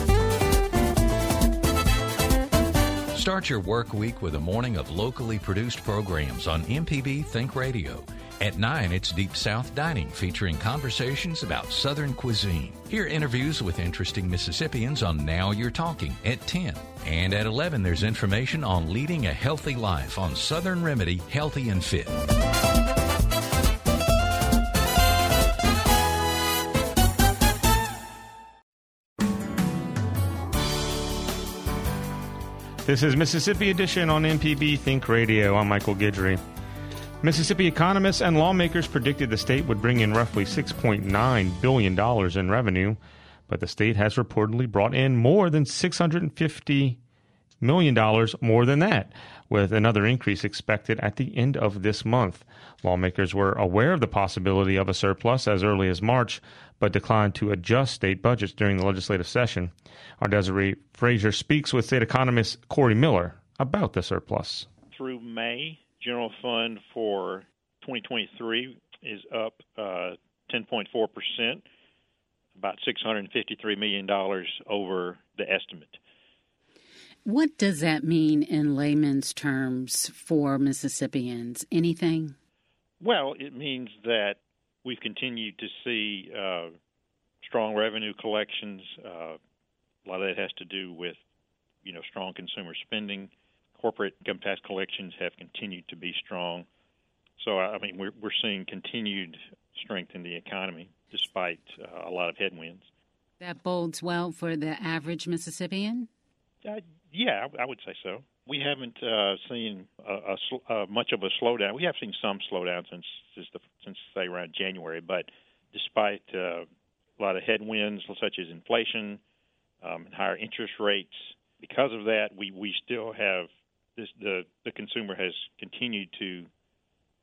Start your work week with a morning of locally produced programs on MPB Think Radio. At 9, it's Deep South Dining featuring conversations about Southern cuisine. Hear interviews with interesting Mississippians on Now You're Talking at 10. And at 11, there's information on leading a healthy life on Southern Remedy Healthy and Fit. This is Mississippi Edition on MPB Think Radio. I'm Michael Guidry. Mississippi economists and lawmakers predicted the state would bring in roughly $6.9 billion in revenue, but the state has reportedly brought in more than $650 million more than that, with another increase expected at the end of this month. Lawmakers were aware of the possibility of a surplus as early as March, but declined to adjust state budgets during the legislative session. Our Desiree Frazier speaks with state economist Corey Miller about the surplus. Through May, general fund for 2023 is up uh, 10.4 percent, about 653 million dollars over the estimate. What does that mean in layman's terms for Mississippians? Anything? Well, it means that we've continued to see uh, strong revenue collections. Uh, a lot of that has to do with, you know, strong consumer spending. Corporate income tax collections have continued to be strong. So, I mean, we're we're seeing continued strength in the economy despite uh, a lot of headwinds. That bodes well for the average Mississippian. Uh, yeah, I, I would say so. We haven't uh, seen a, a uh, much of a slowdown. We have seen some slowdown since since, the, since say around January, but despite uh, a lot of headwinds such as inflation um, and higher interest rates, because of that, we we still have this, the the consumer has continued to